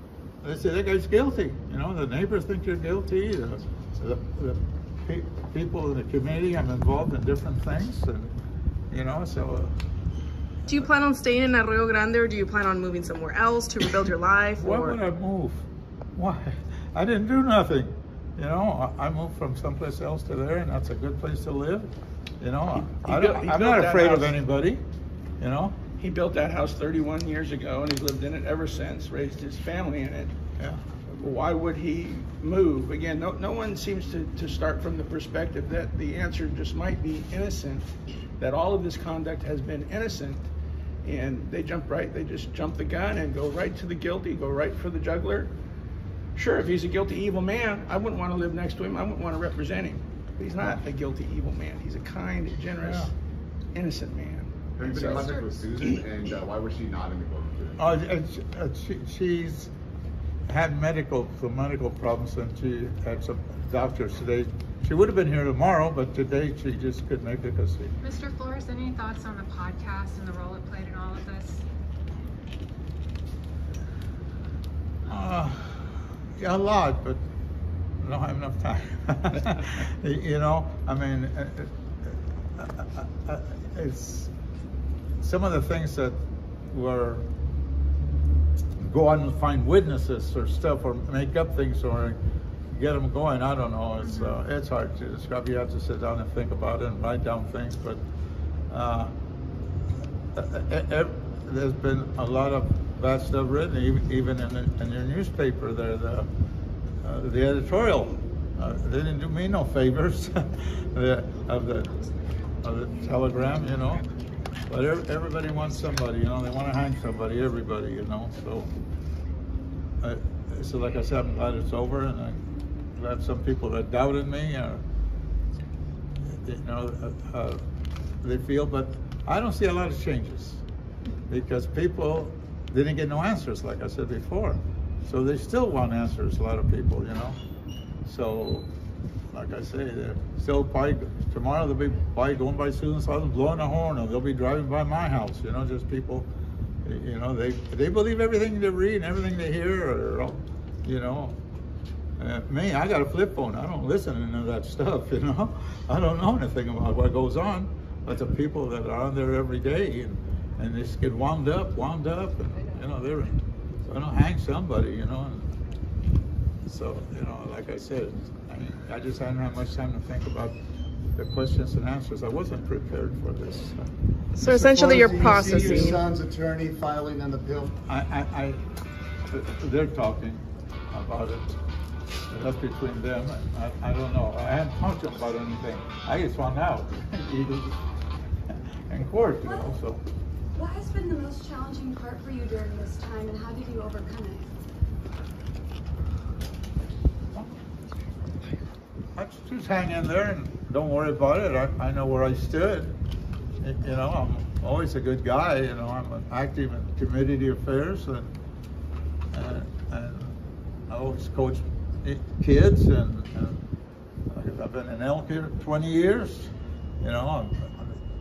they say that guy's guilty. You know, the neighbors think you're guilty. The, the, the pe- people in the community, I'm involved in different things, and you know, so. Uh, Do you plan on staying in Arroyo Grande or do you plan on moving somewhere else to rebuild your life? Why or- would I move? Why? I didn't do nothing. You know, I I moved from someplace else to there, and that's a good place to live. You know, He- he I built- don't, he I'm not that afraid of anybody. You know, He built that house 31 years ago and he's lived in it ever since, raised his family in it. yeah. why would he move? Again, no, no one seems to, to start from the perspective that the answer just might be innocent, that all of this conduct has been innocent, and they jump right, they just jump the gun and go right to the guilty, go right for the juggler. Sure, if he's a guilty evil man, I wouldn't want to live next to him, I wouldn't want to represent him. But he's not a guilty evil man, he's a kind, generous, innocent man. Have you been in contact with Susan, and uh, why was she not in the court today? Uh, she, uh, she, she's had medical some medical problems, and she had some doctors today. She would have been here tomorrow, but today she just couldn't make it because. Mr. Flores, any thoughts on the podcast and the role it played in all of this? Uh, yeah, a lot, but I don't have enough time. you know, I mean, uh, uh, uh, uh, it's some of the things that were go out and find witnesses or stuff, or make up things, or get them going. I don't know. It's uh, it's hard to describe. You have to sit down and think about it and write down things, but. Uh, uh, uh, there's been a lot of bad stuff written, even, even in, the, in your newspaper there, the, uh, the editorial. Uh, they didn't do me no favors the, of, the, of the telegram, you know. But everybody wants somebody, you know, they want to hang somebody, everybody, you know. So, uh, so like I said, I'm glad it's over, and I'm glad some people that doubted me are, you know, uh, uh, they feel, but I don't see a lot of changes because people didn't get no answers, like I said before. So they still want answers, a lot of people, you know. So, like I say, they're still probably, tomorrow they'll be probably going by Susan Sullivan blowing a horn, or they'll be driving by my house, you know, just people, you know, they they believe everything they read and everything they hear, or, you know. Uh, me, I got a flip phone. I don't listen to that stuff, you know. I don't know anything about what goes on. But the people that are on there every day and, and they just get wound up, wound up, and, you know, they're going to hang somebody, you know. And so, you know, like I said, I, mean, I just hadn't had much time to think about the questions and answers. I wasn't prepared for this. So essentially, you're Do you see processing. your son's attorney filing an appeal? I, I, I, they're talking about it. That's between them. I, I don't know. I haven't talked about anything. I just found out in court, you know. So What has been the most challenging part for you during this time, and how did you overcome it? I just hang in there and don't worry about it. I, I know where I stood. You know, I'm always a good guy. You know, I'm active in community affairs and and, and I always coach kids and, and I've been in Elk here 20 years. You know, I'm,